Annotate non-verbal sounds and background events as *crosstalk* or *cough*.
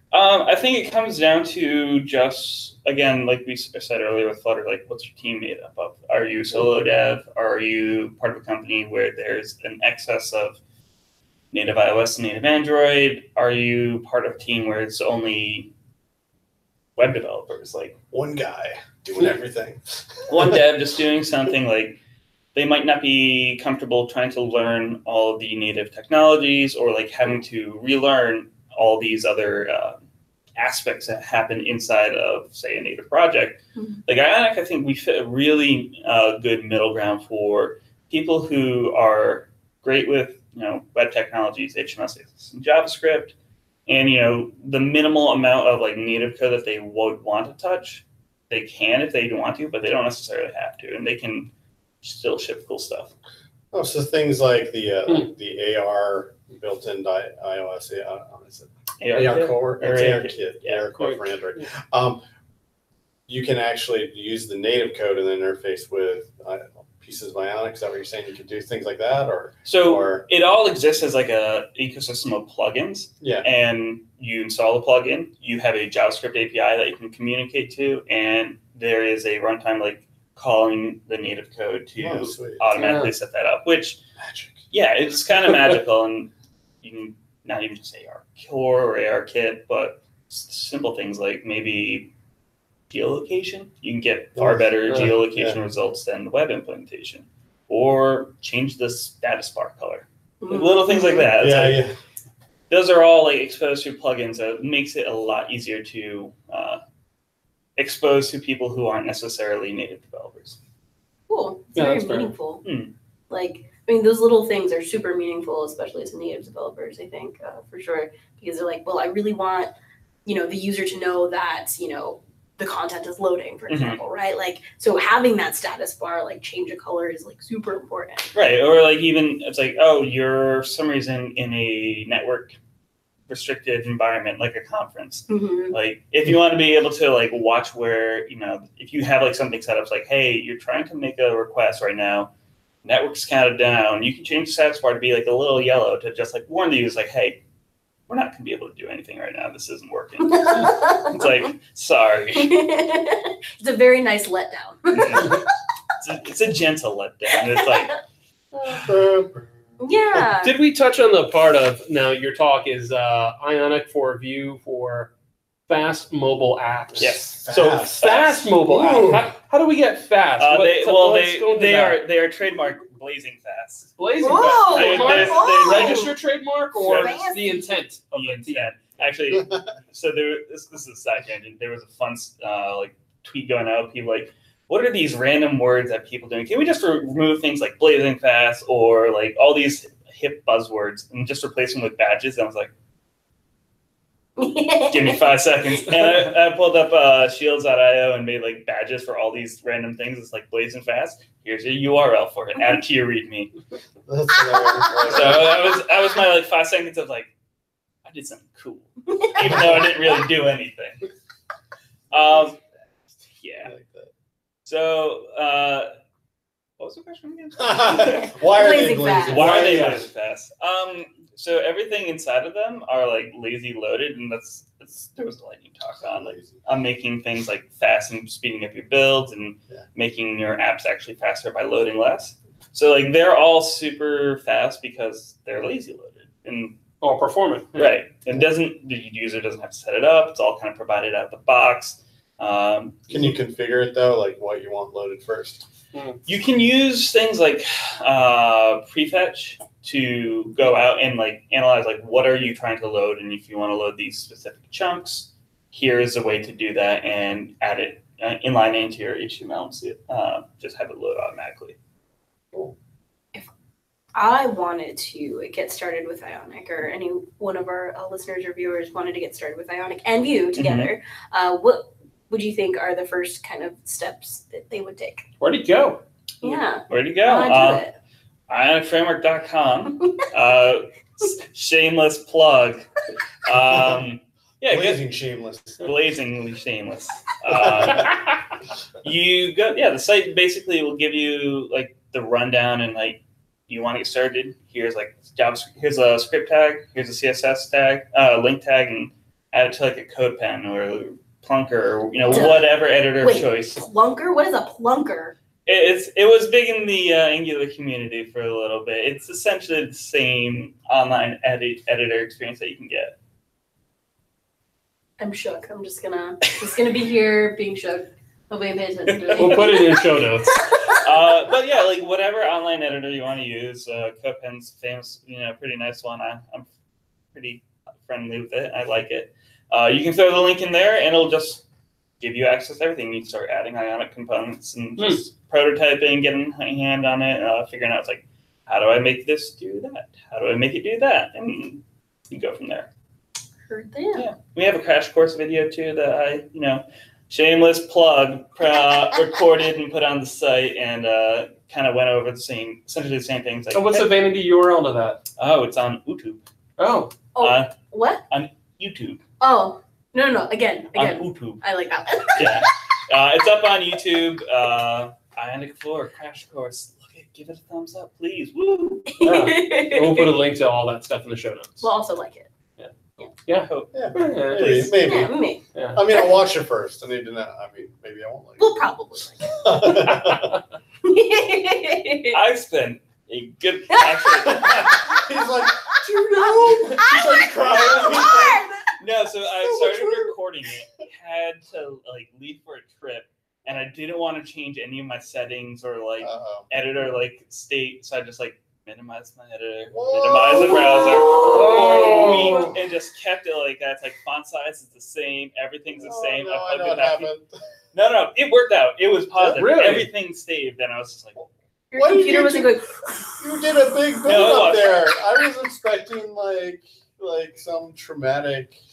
Um, I think it comes down to just again, like we s- said earlier with Flutter, like what's your team made up of? Are you solo dev? Are you part of a company where there's an excess of native iOS and native Android? Are you part of a team where it's only web developers? Like One guy doing everything. Hmm. *laughs* one dev just doing something like they might not be comfortable trying to learn all of the native technologies or like having to relearn all these other uh, aspects that happen inside of say a native project Mhm. like ionic i think we fit a really uh, good middle ground for people who are great with you know web technologies html css and javascript and you know the minimal amount of like native code that they would want to touch they can if they want to but they don't necessarily have to and they can still ship cool stuff Oh, so things like the uh, Hmm. the AR built-in di- iOS uh, what is it? AR AR kit, core, Or it's AR AR kit, kit, yeah. AR core for Android. Um, you can actually use the native code and then interface with uh, pieces of Ionic. Is that what you're saying? You can do things like that, or so or it all exists as like a ecosystem of plugins yeah, and you install the plugin you have a javascript api that you can communicate to and there is a runtime like calling the native code to oh, sweet. automatically set that up which magic. yeah, it's kind of magical, and you can not even just AR core or AR kit, but s- simple things like maybe geolocation. You can get far better Yeah, geolocation uh, yeah. results than the web implementation, or change the status bar color. Mm-hmm. Mm-hmm. Mm, Little things like that. It's yeah, like- yeah. Those are all like exposed through plugins. That makes it a lot easier to uh, expose to people who aren't necessarily native developers. Cool. It's Yeah, very that's fair. Mm. meaningful. Hmm. Like, I mean, those little things are super meaningful, especially as native developers, I think, uh, for sure. Because they're like, well, I really want, you know, the user to know that, you know, the content is loading, Mm-hmm. for Mhm. example, right? Like, so having that status bar, like, change of color is, like, super important. Right, or like even it's like, oh, you're for some reason in a network restricted environment, like a conference. Mm-hmm. Like if you want to be able to like watch where you know if you have like something set up, it's like, hey, you're trying to make a request right now, network's counted down. You can change the status bar to be like a little yellow to just like warn the user, like, hey, we're not gonna be able to do anything right now. This isn't working. it's like, sorry, *laughs* it's *laughs* it's a very nice letdown. a, it's a gentle letdown. It's like *laughs* *laughs* yeah. Did we touch on the part of now your talk is uh, Ionic for Vue for fast mobile apps? yes. So Fast. fast, mobile Ooh. apps. How, how do we get fast? Uh, What- they, so well, let's they go into they that. are they are trademark blazing fast. blazing Whoa, fast. They- Trademark? they- they whoa. register trademark or Fancy. just the intent of the team? Yeah, actually, so there. This, this is a side tangent. There was a fun uh, like tweet going out. People like, what are these random words that people doing? Can we just re- remove things like blazing fast or like all these hip buzzwords and just replace them with badges? And I was like, give me five seconds. And I, I pulled up uh, shields.io and made like badges for all these random things. It's like blazing fast. Here's your URL for it. Add it to your README. That's hilarious. *laughs* So that was that was my like five seconds of like, I did something cool, even though I didn't really do anything. I Um, yeah. like that. So uh, what was the *laughs* question again? *laughs* Why are they Blazing fast. blazing? Why are they Yeah. loaded fast? Um, so everything inside of them are like lazy loaded, and that's that's there was a lightning talk on like on making things like fast and speeding up your builds and Yeah. making your apps actually faster by loading less. So like they're all super fast because they're lazy loaded and Or performant. Right. It doesn't. The user doesn't have to set it up. It's all kind of provided out of the box. Um, Can you configure it though, like what you want loaded first? you can use things like uh, prefetch to go out and like analyze like what are you trying to load, and if you want to load these specific chunks, here is a way to do that and add it uh, inline into your HTML and see it, uh, just have it load automatically. I wanted to get started with Ionic, or any one of our uh, listeners or viewers wanted to get started with Ionic Mm-hmm. and Vue together. Uh, what would you think are the first kind of steps that they would take? Where'd it go? Yeah, Where'd you go? I Um, uh, wanna do it. *laughs* IonicFramework.com. uh, s- shameless plug. Um, yeah, go- blazing shameless. *laughs* blazingly shameless. Uh, you go, yeah. The site basically will give you like the rundown and like you want to get started. Here's like JavaScript. Here's a script tag. Here's a CSS tag, uh, link tag, and add it to like a code pen or Plunker or you know Duh. whatever editor Wait. of choice. It, Plunker? What is a plunker? it's it was big in the uh, Angular community for a little bit. It's essentially the same online edit editor experience that you can get. I'm shook. I'm just gonna just gonna be here being shook. Hopefully, I pay attention to *laughs* *laughs* it. We'll put it in show notes. uh, but yeah, like whatever online editor you want to use, uh, Copen's famous, you know, pretty nice one. I, I'm pretty friendly with it. I like it. Uh, you can throw the link in there, and it'll just give you access to everything. You can start adding ionic components and Hmm. just prototyping, getting a hand on it, uh, figuring out like how do I make this do that? How do I make it do that? And you go from there. heard that. We have a crash course video too that I, you know, shameless plug, uh, recorded and put on the site and uh, kind of went over the same, essentially the same things. Like, And what's the vanity URL to that? Oh, it's on YouTube. Oh, Oh, Uh, what? YouTube. Oh, no, no, no. Again, Uh, again. On YouTube. I like that one. Yeah. uh, it's up on YouTube. Uh, Ionic Floor Crash Course. Look at, give it a thumbs up, please. Woo! we'll *laughs* put a link to all that stuff in the show notes. We'll also like it. Yeah. I hope. Yeah. Maybe, Yeah, maybe. me. I mean, I'll watch it first. I need to know. I mean, maybe I won't like We'll probably like it. it. I spent a good. Actually, *laughs* He's like, do you know? She's like *laughs* crying. No, so I So much started work. recording it. Had to like leave for a trip, and I didn't want to change any of my settings or like Uh-oh. editor like state. So I just like minimized my editor, Whoa. minimized the browser, Oh. and just kept it like that. It's like font size is the same, everything's the Oh, same. No, I I know plugged it what back in. happened. No, no, it worked out. It was positive. Really? Everything saved, and I was just like, Your Why did computer you wasn't do- going. You did a big build up No, I- there. I was expecting like like some traumatic